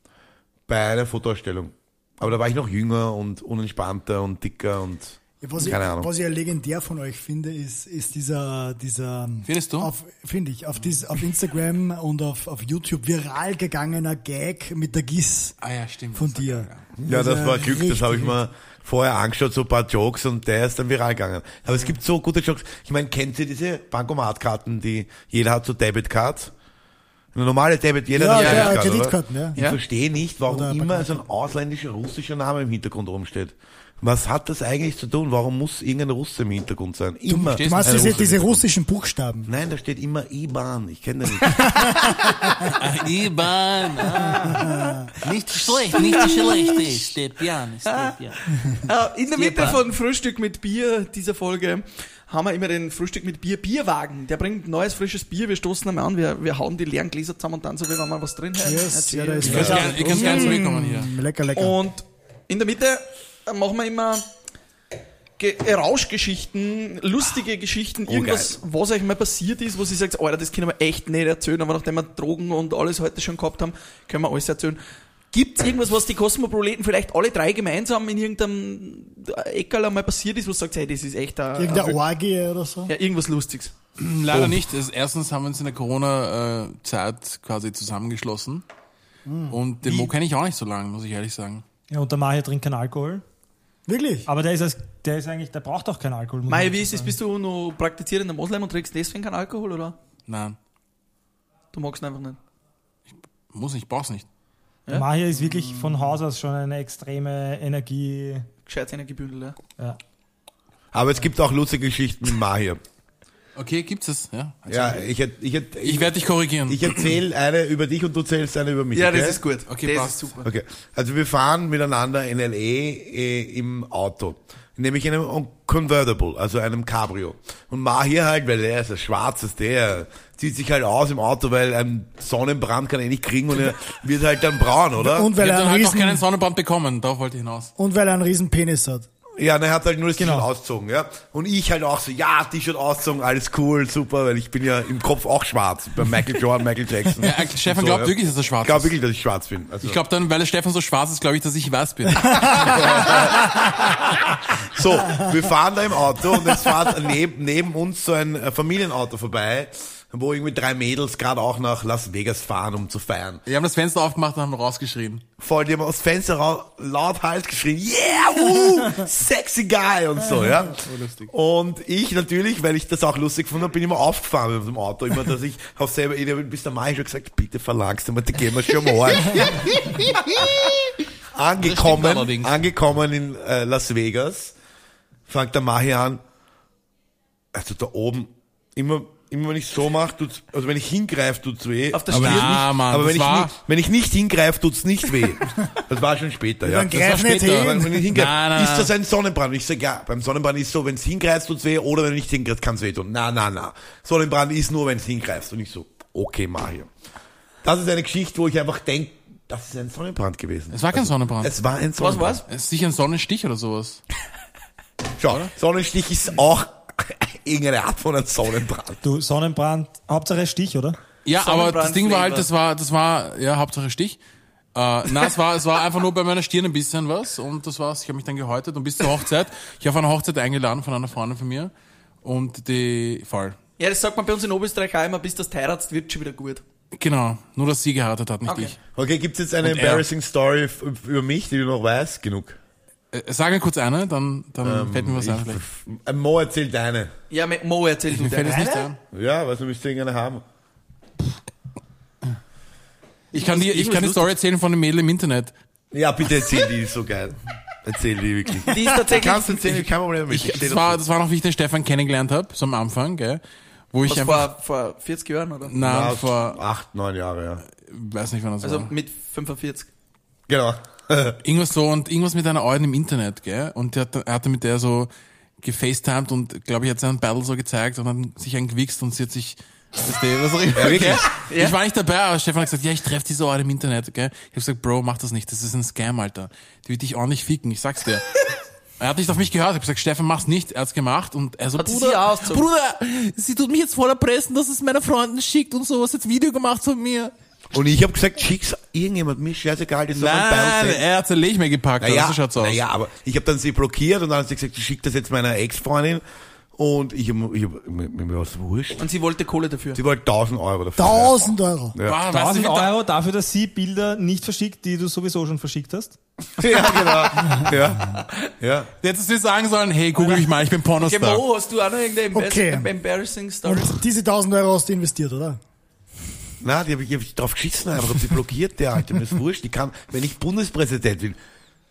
bei einer Fotoausstellung. Aber da war ich noch jünger und unentspannter und dicker und Ja, was, ich, keine Ahnung. was ich ja legendär von euch finde, ist, ist dieser, dieser Findest du? Auf, finde ich, auf, dies, auf Instagram und auf, auf YouTube viral gegangener Gag mit der Giss Ah ja, stimmt. von dir. ja, das Also war Glück, das richtig habe ich gut. mir vorher angeschaut, so ein paar Jokes und der ist dann viral gegangen. Aber es gibt so gute Jokes. Ich meine, kennt ihr diese Bankomatkarten, die jeder hat, so Debitcards? Eine normale Debit, jeder Ja, hat eine ja, Debitkarte, Kreditkarten, oder? ja. Ich Ja. verstehe nicht, warum Oder immer so ein ausländischer, russischer Name im Hintergrund rumsteht. Was hat das eigentlich zu tun? Warum muss irgendein Russe im Hintergrund sein? Immer. Du meinst diese, ein Russe im diese Hintergrund. russischen Buchstaben. Nein, da steht immer IBAN. Ich kenne den nicht. Ah, Iban. Ah. Nicht schlecht, nicht schlecht. Stepjan, Ah. Stepjan. Äh, in der Mitte von Frühstück mit Bier dieser Folge haben wir immer den Frühstück mit Bier Bierwagen. Der bringt neues, frisches Bier. Wir stoßen einmal an, wir, wir hauen die leeren Gläser zusammen und dann so, wie wenn mal was drin hat. Cheers. Ja, da ist Ich kann's Ja. gerne- ich kann's gerne Hm. zurückkommen hier. Lecker, lecker. Und in der Mitte äh, machen wir immer Ge äh, Rauschgeschichten, Ah, lustige oh, Geschichten, irgendwas, was euch mal passiert ist, wo sie sagt, Alter, das können wir echt nicht erzählen, aber nachdem wir Drogen und alles heute schon gehabt haben, können wir alles erzählen. Gibt's irgendwas, was die Kosmoproleten vielleicht alle drei gemeinsam in irgendeinem Eckerl mal passiert ist, wo du sagst, hey, das ist echt ein, Irgendeine Orgie oder so. ja, irgendwas Lustiges. Leider nicht. Also erstens haben wir uns in der Corona-Zeit quasi zusammengeschlossen. Und den Mo kenne ich auch nicht so lange, muss ich ehrlich sagen. Ja, und der Maher trinkt keinen Alkohol. Wirklich? Aber der ist, als, der ist eigentlich, der braucht auch keinen Alkohol. muss Mai, man dazu wie ist es? sagen. Bist du noch praktizierender Moslem und trinkst deswegen keinen Alkohol, oder? Nein, Du magst ihn einfach nicht. muss nicht, brauch's nicht. Der Maher ist wirklich von Haus aus schon eine extreme Energie. Gescheit Energiebündel, ja. Ja. Aber es gibt auch lustige Geschichten mit Mahir. Okay, gibt's es, ja. Ja, ich, hätt- ich, hätt- Ich werde dich korrigieren. Ich erzähle eine über dich und du zählst eine über mich. Ja, okay? das ist gut. Okay, das passt. ist super. Okay. Also wir fahren miteinander in LA äh, im Auto. Nämlich in einem Convertible, also einem Cabrio. Und Mahir halt, weil er ist ein schwarzes, der zieht sich halt aus im Auto, weil ein Sonnenbrand kann er nicht kriegen und er wird halt dann braun, oder? Und ich weil, er hab dann einen halt noch keinen riesen, Sonnenbrand bekommen, darauf wollte ich hinaus. und weil er einen riesen Penis hat. Ja, und er hat halt nur das Genau. T-Shirt ausgezogen, ja. Und ich halt auch so, ja, T-Shirt ausgezogen, alles cool, super, weil ich bin ja im Kopf auch schwarz. Bei Michael Jordan, Michael Jackson. Ja, äh, Stefan glaubt wirklich, dass er schwarz Ich glaube ist. wirklich, dass ich schwarz bin. Also, Ich glaube dann, weil der Stefan so schwarz ist, glaube ich, dass ich weiß bin. so, wir fahren da im Auto und es fährt neben, neben uns so ein äh, Familienauto vorbei, wo irgendwie drei Mädels gerade auch nach Las Vegas fahren, um zu feiern. Wir haben das Fenster aufgemacht und haben rausgeschrien. voll die haben aus dem Fenster raus, laut halt geschrien, yeah, woo, sexy guy und so, ja. Und ich natürlich, weil ich das auch lustig fand, bin immer aufgefahren mit dem Auto, immer, dass ich auf selber, ich bin bis der Mai schon gesagt, bitte verlangst du mal, da gehen wir schon mal. Das stimmt angekommen, allerdings. angekommen in äh, Las Vegas, fängt der Mahi an, also da oben, immer immer wenn ich so mache, tut's, also wenn ich hingreife, tut's weh. Auf der aber Stirn. wenn ich nicht- Ah, Mann, aber das wenn ich, war- nicht, wenn ich nicht hingreife, tut's nicht weh. Das war schon später, ja. Dann greif war nicht später, Aber hin. wenn ich hingreife, Nein, nein, ist nein. das ein Sonnenbrand? Und ich sage, ja, beim Sonnenbrand ist so, wenn's hingreifst, tut's weh, oder wenn du nicht hingreifst, kann's weh tun. Na, na, na. Sonnenbrand ist nur, wenn's hingreifst. Und ich so, okay, Mario. Das ist eine Geschichte, wo ich einfach denk, das ist ein Sonnenbrand gewesen. Es war kein Sonnenbrand. Also, Es war ein Was Sonnenbrand. war's? Es ist sicher ein Sonnenstich oder sowas. Schau, Sonnenstich ist auch irgendeine Art von einem Sonnenbrand. Du, Sonnenbrand, Hauptsache Stich, oder? Ja, aber das Sonnenbrand Ding war halt, Flavor. das war, das war, ja, Hauptsache Stich. Äh, na, es war, es war einfach nur bei meiner Stirn ein bisschen was und das war's. Ich habe mich dann gehäutet und bis zur Hochzeit. Ich habe auf eine Hochzeit eingeladen von einer Freundin von mir und die voll. Ja, das sagt man bei uns in Oberösterreich auch immer, bis das heiratst, wird schon wieder gut. Genau, nur dass sie geheiratet hat, nicht Okay. ich. Okay, gibt's jetzt eine Und er. embarrassing Story f- über mich, die du noch weißt? Genug. Äh, sag mir kurz eine, dann, dann fällt mir was ein. Vielleicht. Äh, Mo erzählt eine. Ja, mit Mo erzähl du Mir fällt deine. es nicht ein. Ja, was du müsstest irgendeine haben. Ich kann die, ich kann die Story erzählen von einem Mädel im Internet. Ja, bitte erzähl die, die ist so geil. Erzähl die wirklich. Die ist tatsächlich. Kannst erzählen, kein Problem. Ich, verstehe das, war, das war noch, wie ich den Stefan kennengelernt habe, so am Anfang, gell? Wo ich Was, einfach, vor, vor 40 Jahren, oder? na, Ja, vor, acht, neun Jahre, ja. weiß nicht wann das Also war. mit 45. Genau. Irgendwas so und irgendwas mit einer Alten im Internet, gell? Und der hat, er hatte mit der so gefacetimed und glaube ich hat seinen Battle so gezeigt und dann sich angewichst und sie hat sich das Ding- was auch immer, wirklich? gell? Ja. Ich war nicht dabei, aber Stefan hat gesagt, ja, ich treffe diese Alte im Internet, gell? Ich habe gesagt, Bro, mach das nicht, das ist ein Scam, Alter. Die wird dich ordentlich ficken, ich sag's dir. Er hat nicht auf mich gehört, ich hab gesagt, Stefan, mach's nicht, er hat's gemacht und er so, Hat sie sie Bruder, ausgezogen? Bruder, sie tut mich jetzt voll erpressen, dass es meiner Freunden schickt und sowas, hat Video gemacht von mir. Und ich habe gesagt, schick's irgendjemand, mir ist scheißegal, das soll man Nein, bei uns er hat's ein Lech mehr gepackt, naja, also schaut's aus. Naja, aber ich habe dann sie blockiert und dann hat sie gesagt, ich schick das jetzt meiner Ex-Freundin und ich hab, ich hab, mir, mir war's wurscht. Und sie wollte Kohle dafür. Sie wollte 1000 Euro dafür. 1000 Euro. Wow, weißt du, 1000 wie da- Euro dafür, dass sie Bilder nicht verschickt, die du sowieso schon verschickt hast? Ja, genau. Ja. ja. Hättest du sagen sollen, hey, google mich mal, ich bin Pornostar. Okay, Mo, hast du auch noch irgendeine embar- Okay. embarrassing Story? Und diese 1000 Euro hast du investiert, oder? Nein, die habe ich, die hab ich drauf geschissen einfach und sie blockiert, der Alte. Mir ist wurscht. Ich kann, wenn ich Bundespräsident will,